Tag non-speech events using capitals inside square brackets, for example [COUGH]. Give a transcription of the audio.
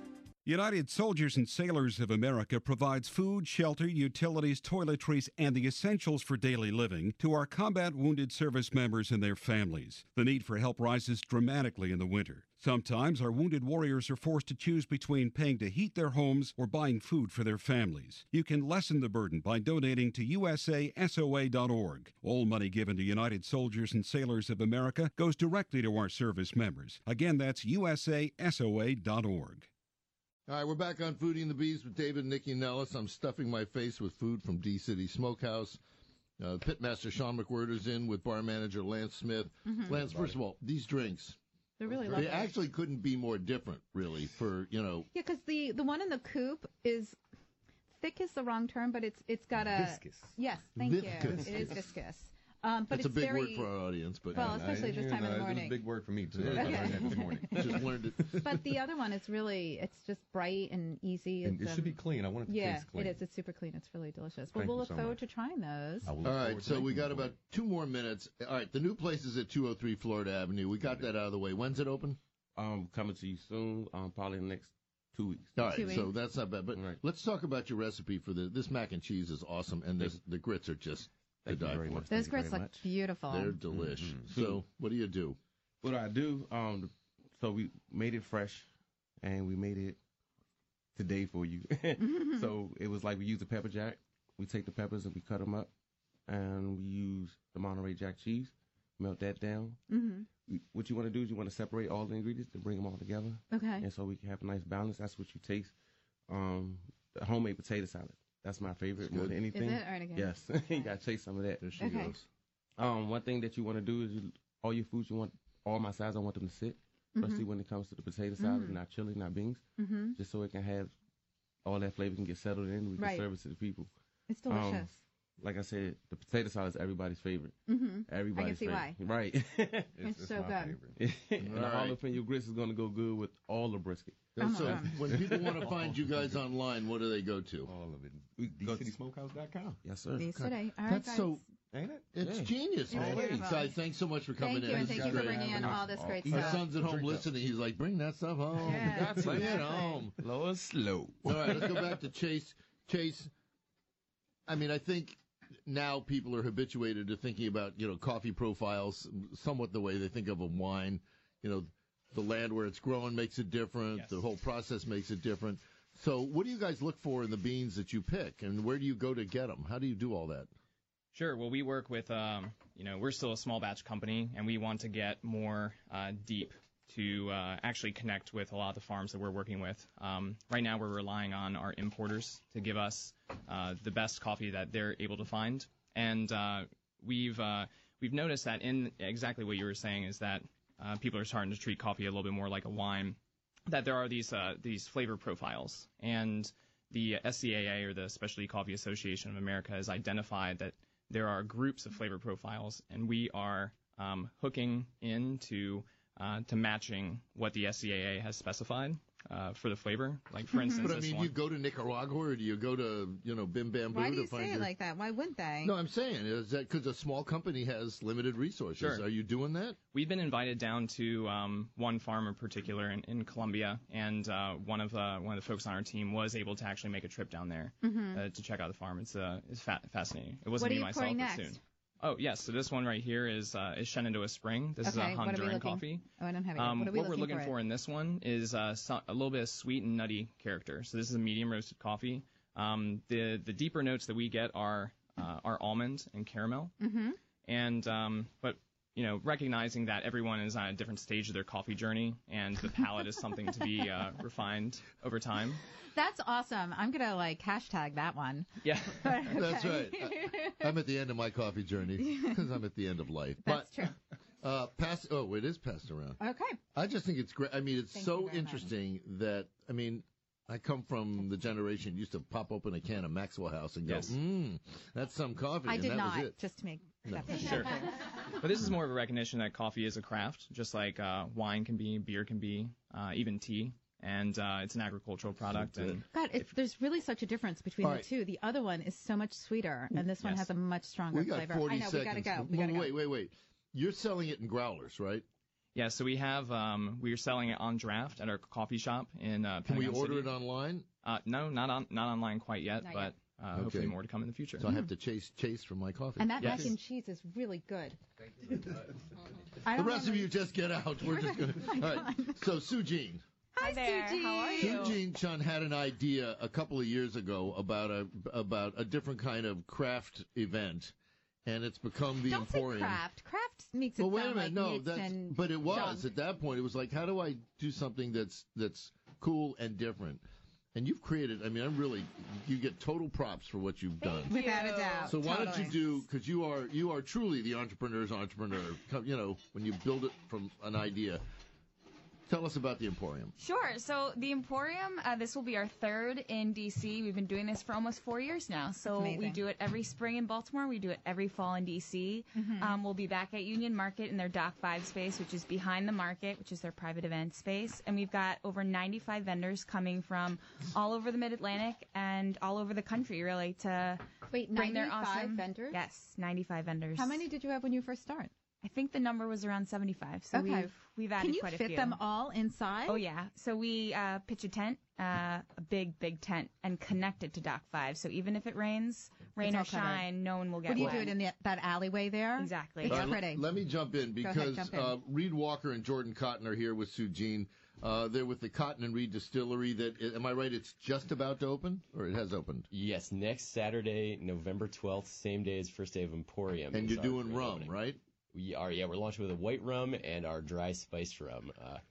United Soldiers and Sailors of America provides food, shelter, utilities, toiletries, and the essentials for daily living to our combat wounded service members and their families. The need for help rises dramatically in the winter. Sometimes our wounded warriors are forced to choose between paying to heat their homes or buying food for their families. You can lessen the burden by donating to usasoa.org. All money given to United Soldiers and Sailors of America goes directly to our service members. Again, that's usasoa.org. All right, we're back on Foodie and the Bees with David and Nikki Nellis. I'm stuffing my face with food from D City Smokehouse. Uh, Pitmaster Sean McWhirter's in with bar manager Lance Smith. Mhm. Lance, first of all, these drinks, They're really lovely. they actually couldn't be more different, really, for, you know, Yeah, because the the one in the coupe is thick is the wrong term, but it's it's got a Viscous. Yes, thank Viscous. you. It is viscous. Um, but that's a it's big very, word for our audience. But well, especially this time of the It was a morning. big word for me, too. I Yeah. learned that this morning. [LAUGHS] Just learned [LAUGHS] [LAUGHS] it. but the other one is really it's just bright and easy. And It's, it should be um, clean. I want it to Yeah, taste clean. it is. It's super clean. It's really delicious. Well, Thank we'll you look so forward much. to trying those. I will look All right, forward to so we making got it for about you. two more minutes. All right, the new place is at 203 Florida Avenue. We got that out of the way. When's it open? Um, coming to you soon. Um, probably in the next two weeks. All right, Two so weeks. that's not bad. But Right. let's talk about your recipe for the this mac and cheese is awesome, and this, the grits are just to Thank you die very for. much. Those Thank you grits very look much. beautiful. They're delish. Mhm. So what do you do? What I do, um, so we made it fresh, and we made it today for you. [LAUGHS] so it was like we used a pepper jack. We take the peppers and we cut them up, and we use the Monterey Jack cheese. Melt that down. hmm We- What you want to do is you want to separate all the ingredients and bring them all together, Okay. and so we can have a nice balance. That's what you taste. Um, the homemade potato salad. That's my favorite It's more good. than Is anything. it? All right, again. Yes, [LAUGHS] you gotta taste some of that. There she Okay. goes. Um, one thing that you want to do is you, all your foods you want, all my sides, I want them to sit, especially when it comes to the potato salad, Mm-hmm. Mm. not chili, not beans, hmm just so it can have all that flavor can get settled in. We can Right. serve it to the people. Um, It's delicious. Oh, Like I said, the potato salad is everybody's favorite. hmm Everybody's see favorite. why. Right. It's [LAUGHS] it's so my good. favorite. and the All right. jalapeno grits is gonna go good with all the brisket. Come so on. when people want to find you [LAUGHS] guys online, what do they go to? All of it. We go to- DCitysmokehouse.com. Yes, sir. These today. All right, That's guys. so Ain't it? it's Yeah. genius. It's man. beautiful. Guys, thanks so much for coming Thank in. you, and This thank is you for great. bringing in all this great My stuff. son's at home Drink up. listening. He's like, "Bring that stuff home. Yeah, Bring it exactly. home." Low and slow. All right, let's go back to Chase. Chase, I mean, I think now people are habituated to thinking about, you know, coffee profiles somewhat the way they think of a wine. You know, the land where it's grown makes it different, Yes. the whole process makes it different. So, what do you guys look for in the beans that you pick, and where do you go to get them? How do you do all that? Sure. Well, we work with, um, you know, we're still a small batch company, and we want to get more uh, deep to uh, actually connect with a lot of the farms that we're working with. Um, right now, we're relying on our importers to give us uh, the best coffee that they're able to find, and uh, we've uh, we've noticed that in exactly what you were saying is that uh, people are starting to treat coffee a little bit more like a wine. That there are these uh, these flavor profiles, and the SCAA or the Specialty Coffee Association of America has identified that there are groups of flavor profiles, and we are um, hooking into uh, to matching what the SCAA has specified uh, for the flavor. Like Mm-hmm. for [LAUGHS] instance, But I this mean, one- you go to Nicaragua, or do you go to, you know, Bim Bamboo Why do to you find say it your- like that? Why wouldn't they? No, I'm saying is that because a small company has limited resources. Sure. Are you doing that? we've been invited down to um, one farm in particular in, in Colombia, and uh, one of uh, one of the folks on our team was able to actually make a trip down there uh, to check out the farm. It's uh, it's fa- fascinating. It wasn't Mm-hmm. What are me you pouring myself, but next? soon. Oh yes, so this one right here is uh, is Shenandoah Spring. This okay, is a what are we Honduran looking? coffee. Oh, I don't have it. yet. Um, what are we we're looking for? in this one is uh, so, a little bit of sweet and nutty character. So this is a medium roasted coffee. Um, the the deeper notes that we get are uh, are almond and caramel. Mhm. And um, but you know recognizing that everyone is on a different stage of their coffee journey, and the palate is something to be uh, refined over time. That's awesome. I'm gonna like hashtag that one. Yeah. [LAUGHS] That's right. [LAUGHS] I, am at the end of my coffee journey [LAUGHS] because I'm at the end of life. That's but true. uh, pass. Oh, it is passed around. Okay. I just think it's great. I mean, it's Thank you so very much. interesting that I mean, I come from the generation used to pop open a can of Maxwell House and go, Yes. "Mmm, that's some coffee," I and did that not was it. just to make that point. Sure. [LAUGHS] But this is more of a recognition that coffee is a craft, just like uh, wine can be, beer can be, uh, even tea. And uh, it's an agricultural product. And God, it, there's really such a difference between All the right. Mm. two. The other one is so much sweeter, and this one Yes. has a much stronger We got flavor. 40 I know seconds. we gotta go. We gotta wait, go. wait, wait. You're selling it in growlers, right? Yeah, so we have um, we are selling it on draft at our coffee shop in uh, Can we Pentagon order City. it online? Uh, no, not on not online quite yet, Not but yet. uh, Okay. hopefully more to come in the future. So I have to chase Chase for my coffee. And that Yes. mac and cheese is really good. I the don't Oh rest have of you just [LAUGHS] get out. We're just gonna. All right. So Sue Jean, Hi, there. Suji. How are Sue you? Jean Chun had an idea a couple of years ago about a about a different kind of craft event, and it's become the Don't Emporium. say craft. Craft makes it Well, wait a sound like minute. no, knits that's and but it was junk. at that point. It was like, how do I do something that's that's cool and different? And you've created. I mean, I'm really. You get total props for what you've done. you. Without a doubt. So why don't Totally. you do? Because you are you are truly the entrepreneur's entrepreneur. Come- You know, when you build it from an idea. Tell us about the Emporium. Sure. So the Emporium, uh, this will be our third in DC. We've been doing this for almost four years now. So Amazing. we do it every spring in Baltimore. We do it every fall in DC. Mm-hmm. Um, we'll be back at Union Market in their Dock Five space, which is behind the market, which is their private event space. And we've got over 95 vendors coming from all over the Mid Atlantic and all over the country, really, to Wait, bring their 95 awesome vendors? Yes, 95 vendors. How many did you have when you first started? I think the number was around 75. So Okay. we've we've added Can you quite a fit few. them all inside? Oh yeah. So we uh, pitch a tent, uh, a big, big tent, and connect it to Dock Five. So even if it rains, rain all or covered. shine, no one will get What do you wet. do it in the, that alleyway there? Exactly. It's All All right, pretty. l- Let me jump in ahead, because jump in. Uh, Reed Walker and Jordan Cotton are here with Sue Jean. Uh, they're with the Cotton and Reed Distillery. That am I right? It's just about to open, or it has opened. Yes, next Saturday, November 12th, same day as first day of Emporium. is And you're our doing grand rum, opening. right? We are, yeah, we're launching with a white rum and our dry spiced rum. Uh,